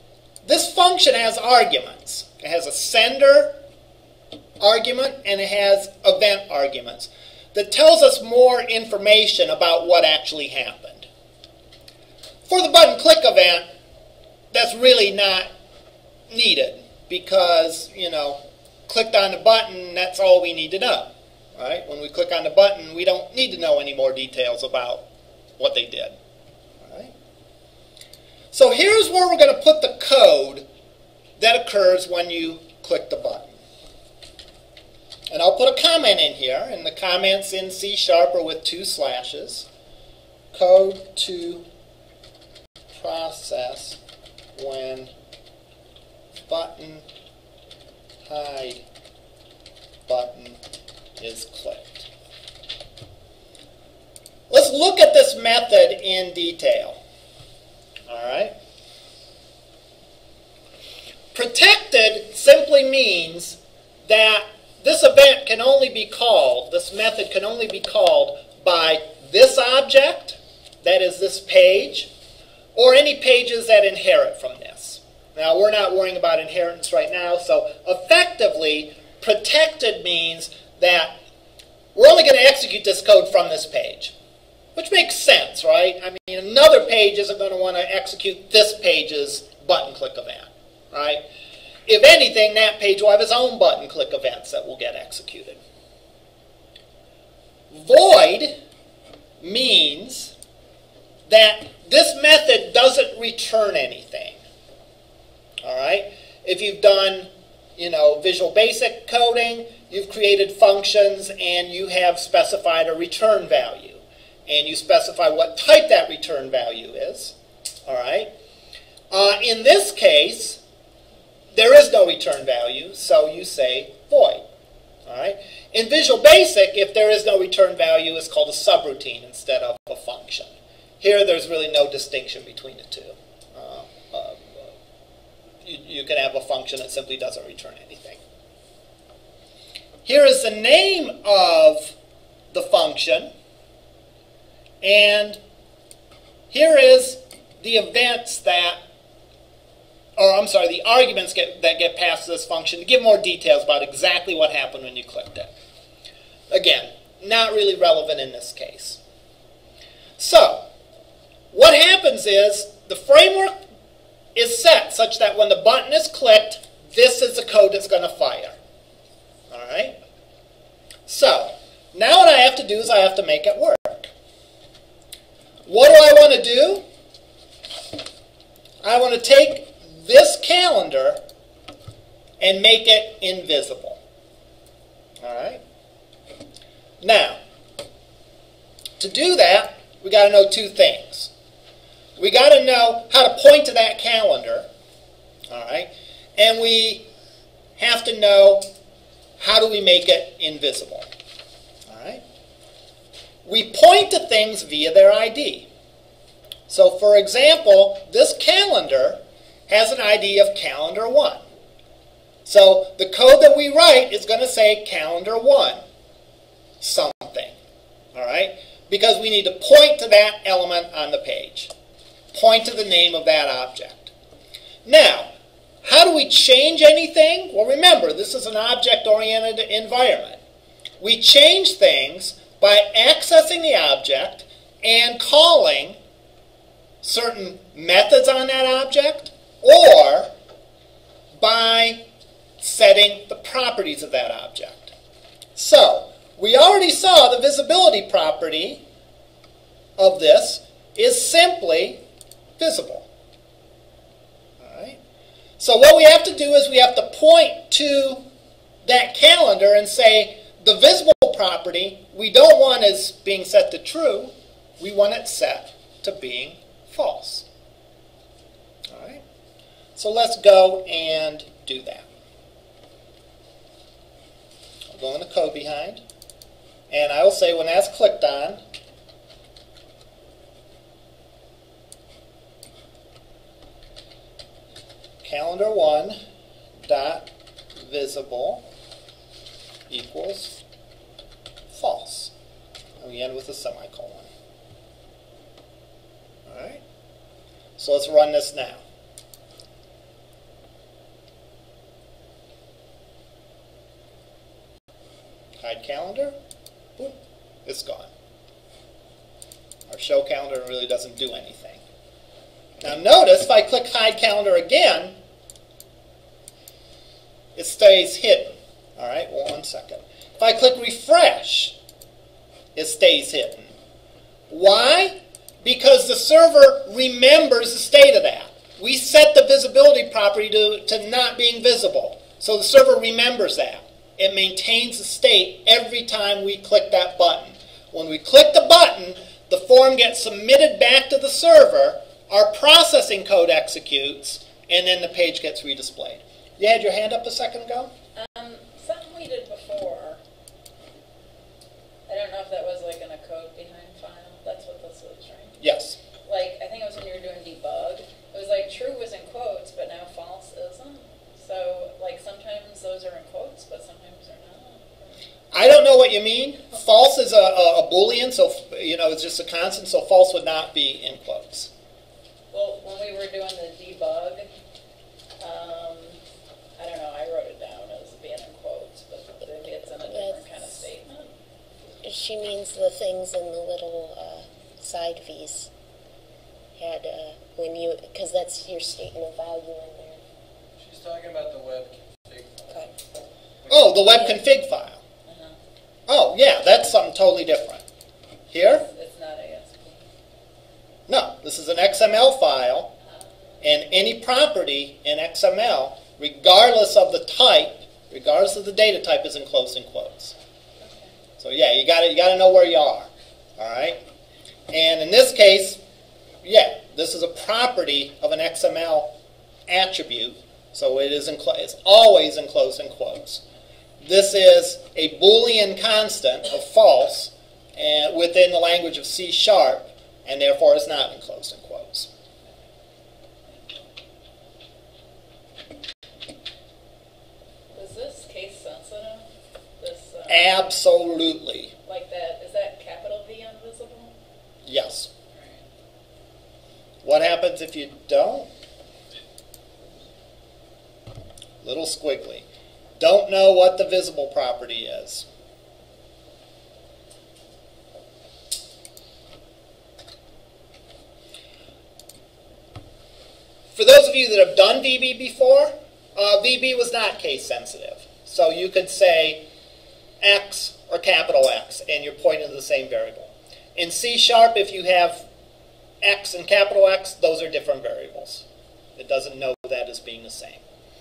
this function has arguments. It has a sender argument and it has event arguments that tells us more information about what actually happened. For the button click event, that's really not needed because, you know, clicked on the button, that's all we need to know. Right? When we click on the button, we don't need to know any more details about what they did. So here's where we're going to put the code that occurs when you click the button. And I'll put a comment in here, and the comment's in C Sharp or with two slashes. Code to process when button hide button is clicked. Let's look at this method in detail. Right. Protected simply means that this event can only be called, this method can only be called by this object, that is this page, or any pages that inherit from this. Now, we're not worrying about inheritance right now, so effectively, protected means that we're only going to execute this code from this page. Which makes sense, right? I mean, another page isn't going to want to execute this page's button click event, right? If anything, that page will have its own button click events that will get executed. Void means that this method doesn't return anything. All right? If you've done, you know, Visual Basic coding, you've created functions and you have specified a return value. And you specify what type that return value is. All right? Uh, in this case, there is no return value, so you say void. All right? In Visual Basic, if there is no return value, it's called a subroutine instead of a function. Here, there's really no distinction between the two. Uh, uh, you, you can have a function that simply doesn't return anything. Here is the name of the function, and here is the events that or I'm sorry, the arguments get, that get passed to this function to give more details about exactly what happened when you clicked it. Again, not really relevant in this case. So, what happens is the framework is set such that when the button is clicked, this is the code that's going to fire. All right? So, now what I have to do is I have to make it work. What do I want to do? I want to take this calendar and make it invisible. All right? Now, to do that, we got to know two things. We got to know how to point to that calendar, all right? And we have to know how do we make it invisible? We point to things via their ID. So, for example, this calendar has an ID of calendar 1. So the code that we write is going to say calendar 1 something. All right? Because we need to point to that element on the page. Point to the name of that object. Now, how do we change anything? Well, remember, this is an object-oriented environment. We change things by accessing the object and calling certain methods on that object or by setting the properties of that object. So, we already saw the visibility property of this is simply visible. Alright? So what we have to do is we have to point to that calendar and say the visible property we don't want as being set to true, we want it set to being false. All right. So let's go and do that. I'll go in the code behind, and I will say when that's clicked on, calendar one dot visible equals. And we end with a semicolon. All right. So let's run this now. Hide calendar. Boop. It's gone. Our show calendar really doesn't do anything. Now notice if I click hide calendar again, it stays hidden. All right, well, one second. If I click refresh, it stays hidden. Why? Because the server remembers the state of that. We set the visibility property to, to not being visible. So the server remembers that. It maintains the state every time we click that button. When we click the button, the form gets submitted back to the server, our processing code executes, and then the page gets redisplayed. You had your hand up a second ago? Um, something we did before. I don't know if that was like in a code behind file. That's what this was, right? Yes. Like, I think it was when you were doing debug. It was like true was in quotes, but now false isn't. So, like, sometimes those are in quotes, but sometimes they're not. I don't know what you mean. False is a, a, a boolean, so you know it's just a constant. So false would not be in quotes. Well, when we were doing the debug, um, I don't know, I wrote it down as being in quotes, but maybe it's in a different kind of statement. She means the things in the little uh, side V's. Had uh, when you because that's your statement of value in there. She's talking about the web config file. Okay. Oh, the web config file. Uh-huh. Oh, yeah, that's something totally different. Here? It's not ASP. No, this is an XML file, and any property in XML, regardless of the type, regardless of the data type, is enclosed in quotes. So yeah, you got to you got to know where you are. All right, and in this case, yeah, this is a property of an XML attribute, so it is it's always enclosed in quotes. This is a Boolean constant of false, and within the language of C sharp, and therefore it's not enclosed in quotes. Was this case sensitive? This, uh, Absolutely, like that, is that capital V invisible? yes. What happens if you don't? Little squiggly. Don't know what the visible property is. For those of you that have done VB before, uh, VB was not case sensitive. So you could say X or capital X, and you're pointing to the same variable. In C sharp, if you have X and capital X, those are different variables. It doesn't know that as being the same.